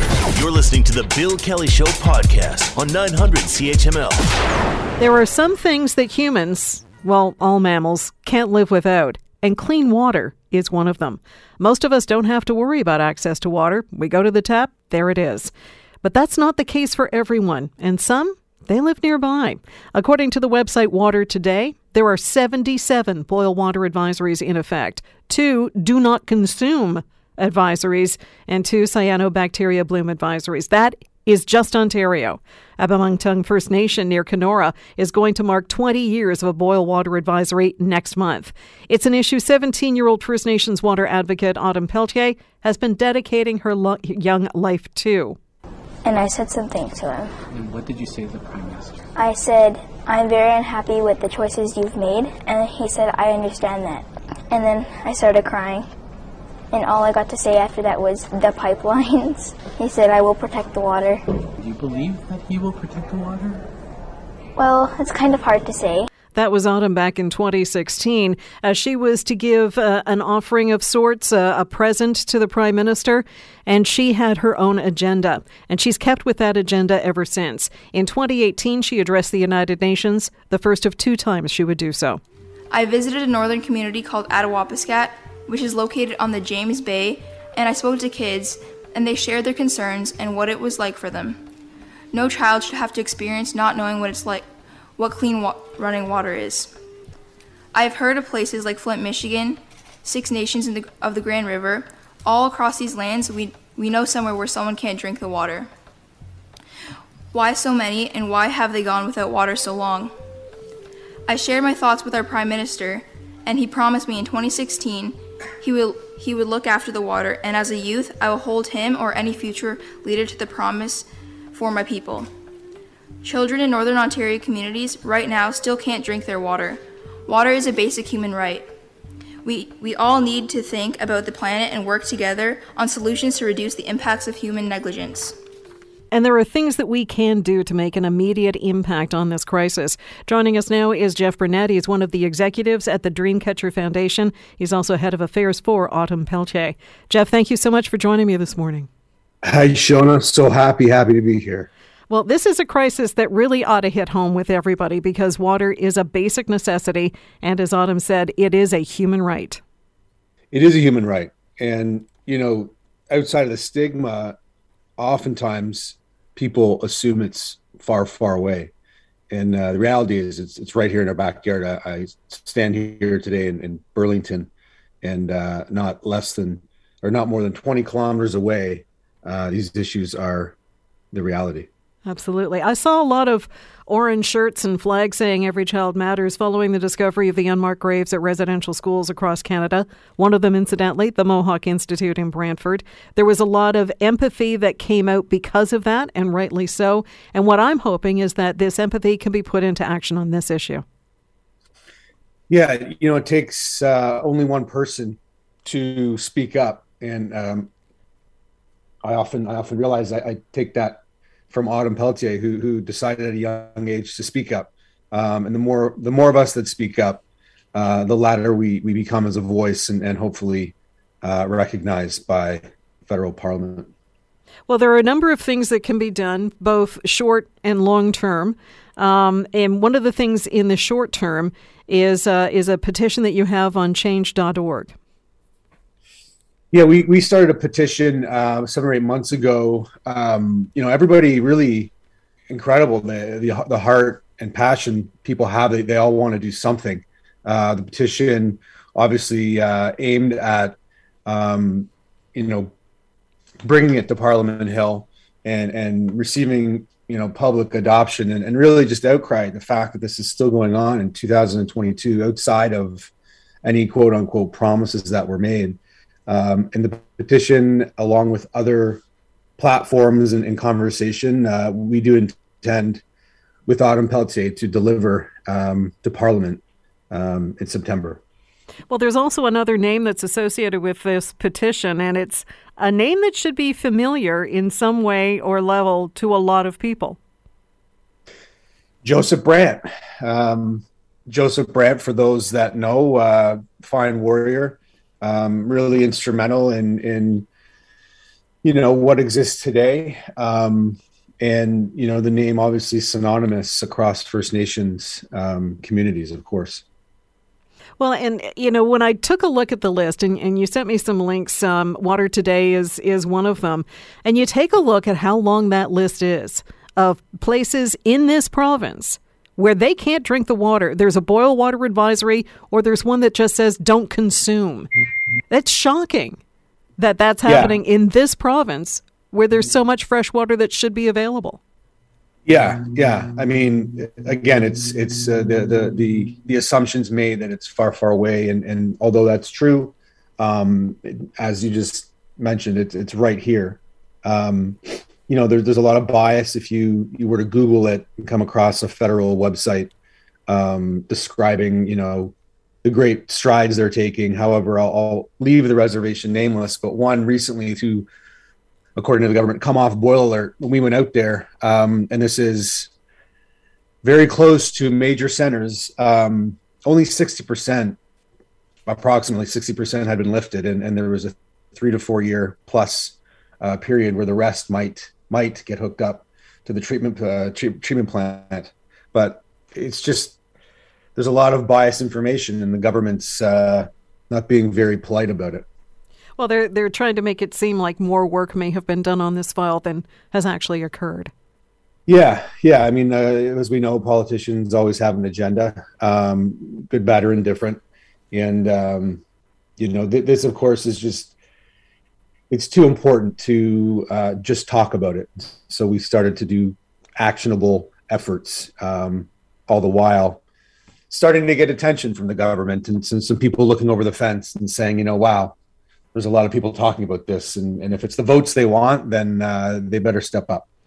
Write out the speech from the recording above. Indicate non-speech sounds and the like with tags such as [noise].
You're listening to the Bill Kelly Show podcast on 900 CHML. There are some things that humans, well, all mammals, can't live without, and clean water is one of them. Most of us don't have to worry about access to water. We go to the tap, there it is. But that's not the case for everyone, and some, they live nearby. According to the website Water Today, there are 77 boil water advisories in effect, two do not consume advisories, and two cyanobacteria bloom advisories. That is just Ontario. Abamangtung First Nation near Kenora is going to mark 20 years of a boil water advisory next month. It's an issue 17 year old First Nations water advocate Autumn Peltier has been dedicating her lo- young life to. and I said something to him. And what did you say to the Prime Minister? I said, I'm very unhappy with the choices you've made, and he said, I understand that. And then I started crying, and all I got to say after that was, the pipelines. [laughs] He said, I will protect the water. Do you believe that he will protect the water? Well, it's kind of hard to say. That was Autumn back in 2016. Uh, she was to give uh, an offering of sorts, uh, a present to the Prime Minister, and she had her own agenda. And she's kept with that agenda ever since. In 2018, she addressed the United Nations, the first of two times she would do so. I visited a northern community called Attawapiskat, which is located on the James Bay, and I spoke to kids, and they shared their concerns and what it was like for them. No child should have to experience not knowing what it's like, what clean wa- running water is. I have heard of places like Flint, Michigan, Six Nations the, of the Grand River. All across these lands, we, we know somewhere where someone can't drink the water. Why so many, and why have they gone without water so long? I shared my thoughts with our Prime Minister, and he promised me in 2016 he will he would look after the water, and as a youth, I will hold him or any future leader to the promise for my people. Children in Northern Ontario communities right now still can't drink their water. Water is a basic human right. We, we all need to think about the planet and work together on solutions to reduce the impacts of human negligence. And there are things that we can do to make an immediate impact on this crisis. Joining us now is Jeff Burnett. He's one of the executives at the Dreamcatcher Foundation. He's also head of affairs for Autumn Peltier. Jeff, thank you so much for joining me this morning. Hi, Shona. So happy, happy to be here. Well, this is a crisis that really ought to hit home with everybody because water is a basic necessity. And as Autumn said, it is a human right. It is a human right. And, you know, outside of the stigma, oftentimes people assume it's far, far away. And uh, the reality is, it's, it's right here in our backyard. I, I stand here today in, in Burlington, and uh, not less than, or not more than 20 kilometers away, uh, these issues are the reality. Absolutely. I saw a lot of orange shirts and flags saying Every Child Matters following the discovery of the unmarked graves at residential schools across Canada. One of them, incidentally, the Mohawk Institute in Brantford. There was a lot of empathy that came out because of that, and rightly so. And what I'm hoping is that this empathy can be put into action on this issue. Yeah, you know, it takes uh, only one person to speak up, and um, I often I often realize I, I take that from Autumn Pelletier, who who decided at a young age to speak up. Um, and the more the more of us that speak up, uh, the louder we we become as a voice, and, and hopefully uh, recognized by federal parliament. Well, there are a number of things that can be done, both short and long term. Um, and one of the things in the short term is uh, is a petition that you have on Change.org. Yeah, we, we started a petition uh, seven or eight months ago. Um, you know, everybody really incredible the, the, the heart and passion people have. They, they all want to do something. Uh, the petition obviously uh, aimed at um, you know bringing it to Parliament Hill and and receiving you know public adoption and, and really just outcry the fact that this is still going on in 2022 outside of any quote unquote promises that were made. Um, and the petition, along with other platforms and, and conversation, uh, we do intend with Autumn Pelletier to deliver um, to Parliament um, in September. Well, there's also another name that's associated with this petition, and it's a name that should be familiar in some way or level to a lot of people. Joseph Brant. Um, Joseph Brant, for those that know, uh, fine warrior, um, really instrumental in in you know what exists today. Um, and you know the name obviously synonymous across first nations um, communities of course. Well, and you know, when I took a look at the list, and, and you sent me some links, um, Water Today is is one of them, and you take a look at how long that list is of places in this province where they can't drink the water. There's a boil water advisory, or there's one that just says don't consume. That's shocking that that's happening yeah. in this province where there's so much fresh water that should be available. Yeah, yeah. I mean, again, it's it's uh, the the the the assumptions made that it's far far away, and and although that's true, um, as you just mentioned, it's it's right here. Um, you know, there, there's a lot of bias if you you were to Google it and come across a federal website um, describing, you know, the great strides they're taking. However, I'll, I'll, leave the reservation nameless. But one recently, to according to the government, come off boil alert when we went out there, um, and this is very close to major centers. Um, only sixty percent, approximately sixty percent, had been lifted, and, and there was a three to four year plus uh, period where the rest might might get hooked up to the treatment uh, treatment plant. But it's just there's a lot of biased information, and the government's uh, not being very polite about it. Well, they're they're trying to make it seem like more work may have been done on this file than has actually occurred. Yeah, yeah. I mean, uh, as we know, politicians always have an agenda, um, good, bad, or indifferent, and um, you know, th- this, of course, is just it's too important to uh, just talk about it. So we started to do actionable efforts, um, all the while starting to get attention from the government and some, some people looking over the fence and saying, you know, wow, there's a lot of people talking about this, and, and if it's the votes they want, then uh, they better step up.